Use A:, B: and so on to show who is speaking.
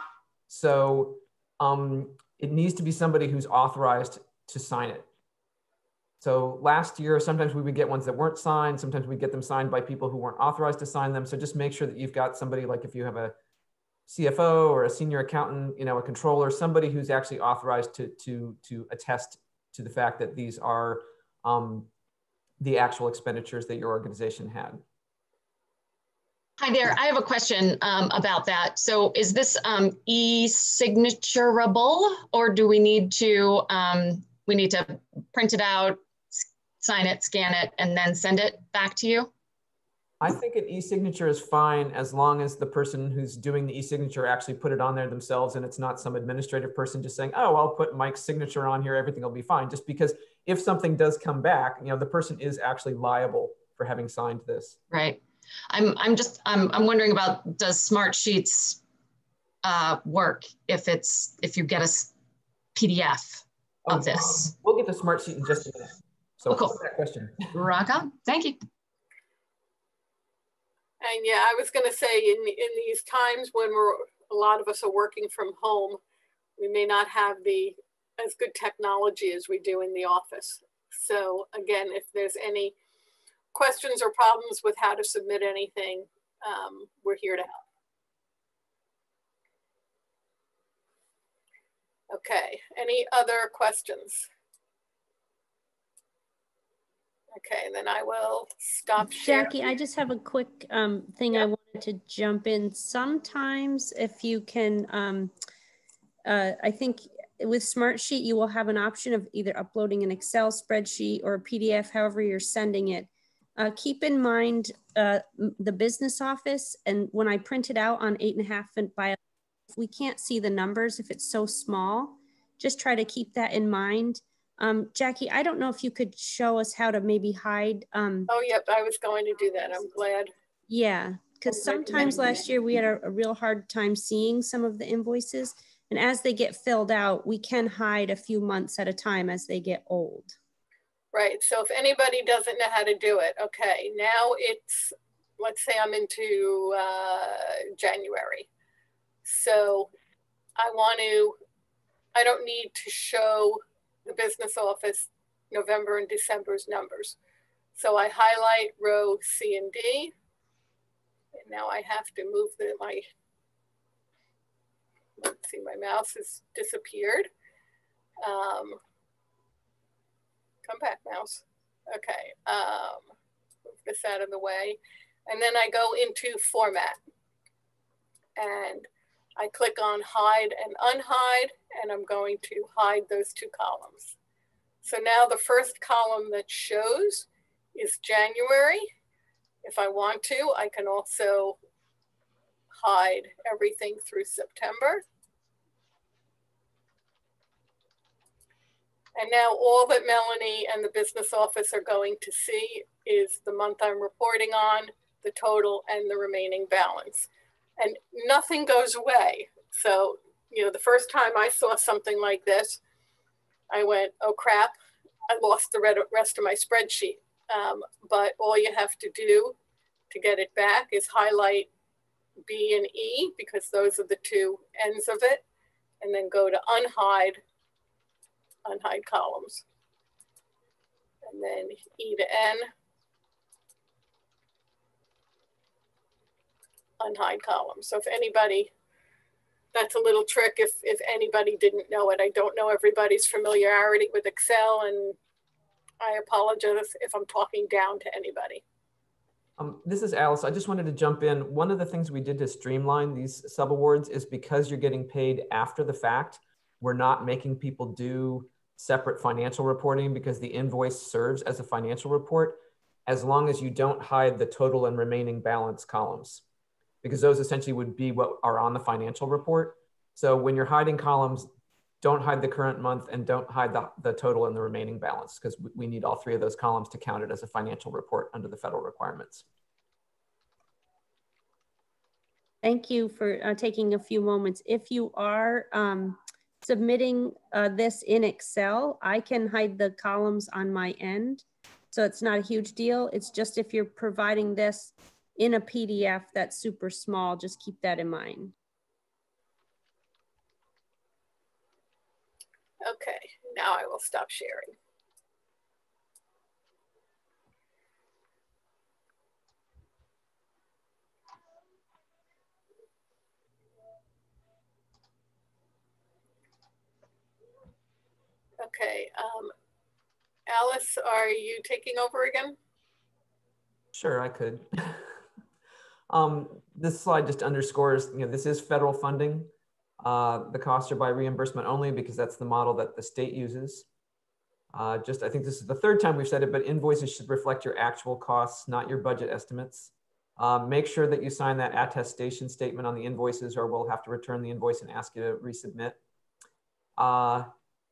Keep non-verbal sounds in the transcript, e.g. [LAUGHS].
A: So um, it needs to be somebody who's authorized to sign it. So last year, sometimes we would get ones that weren't signed. Sometimes we'd get them signed by people who weren't authorized to sign them. So just make sure that you've got somebody like if you have a CFO or a senior accountant, you know, a controller, somebody who's actually authorized to to to attest to the fact that these are um, the actual expenditures that your organization had.
B: Hi there. I have a question um, about that. So is this um, e-signaturable or do we need to, um, we need to print it out, sign it, scan it, and then send it back to you?
A: I think an e-signature is fine as long as the person who's doing the e-signature actually put it on there themselves and it's not some administrative person just saying, oh, I'll put Mike's signature on here, everything will be fine. Just because if something does come back, you know, the person is actually liable for having signed this.
B: Right. I'm, I'm just, I'm, I'm wondering about does Smart Sheets uh, work if it's, if you get a PDF of this?
A: We'll get the Smart Sheet in just a minute. So
B: Oh, cool.
A: that question.
B: Rock on. Thank you.
C: And yeah, I was gonna say in, in these times when we're, a lot of us are working from home, we may not have the, as good technology as we do in the office. So again, if there's any questions or problems with how to submit anything, um, we're here to help. Okay, any other questions? Okay, then I will stop sharing.
D: Jackie, I just have a quick um, thing I wanted to jump in. Sometimes if you can, um, uh, I think with Smartsheet, you will have an option of either uploading an Excel spreadsheet or a PDF, however you're sending it. Uh, keep in mind uh, the business office, and when I print it out on eight and a half and by, we can't see the numbers if it's so small, just try to keep that in mind. Um, Jackie, I don't know if you could show us how to maybe hide. Um,
C: Oh, yep, I was going to do that. I'm glad.
D: yeah, because sometimes last year we had a, a real hard time seeing some of the invoices. And as they get filled out, we can hide a few months at a time as they get old.
C: Right, so if anybody doesn't know how to do it, okay, now it's, let's say I'm into uh, January. So I want to, I don't need to show the business office November and December's numbers. So I highlight row C and D. And now I have to move the, my, let's see, my mouse has disappeared. Um, come back, mouse. Okay, um, move this out of the way. And then I go into format. And I click on hide and unhide, and I'm going to hide those two columns. So now the first column that shows is January. If I want to, I can also hide everything through September. And now all that Melanie and the business office are going to see is the month I'm reporting on, the total and the remaining balance. And nothing goes away. So, you know, the first time I saw something like this, I went, oh crap, I lost the rest of my spreadsheet. Um, but all you have to do to get it back is highlight B and E because those are the two ends of it. And then go to unhide unhide columns. And then E to N. Unhide columns. So if anybody, that's a little trick if, if anybody didn't know it. I don't know everybody's familiarity with Excel and I apologize if I'm talking down to anybody.
A: Um, this is Alice. I just wanted to jump in. One of the things we did to streamline these subawards is because you're getting paid after the fact, we're not making people do separate financial reporting because the invoice serves as a financial report as long as you don't hide the total and remaining balance columns because those essentially would be what are on the financial report. So when you're hiding columns, don't hide the current month and don't hide the, the total and the remaining balance because we need all three of those columns to count it as a financial report under the federal requirements.
D: Thank you for uh, taking a few moments. If you are um, submitting uh, this in Excel, I can hide the columns on my end. So it's not a huge deal. It's just if you're providing this in a PDF that's super small, just keep that in mind.
C: Okay, now I will stop sharing. Okay, um, Alice, are you taking over again?
A: Sure, I could. [LAUGHS] um, this slide just underscores, you know, this is federal funding. Uh, the costs are by reimbursement only because that's the model that the state uses. Uh, just, I think this is the third time we've said it, but invoices should reflect your actual costs, not your budget estimates. Uh, make sure that you sign that attestation statement on the invoices or we'll have to return the invoice and ask you to resubmit. Uh,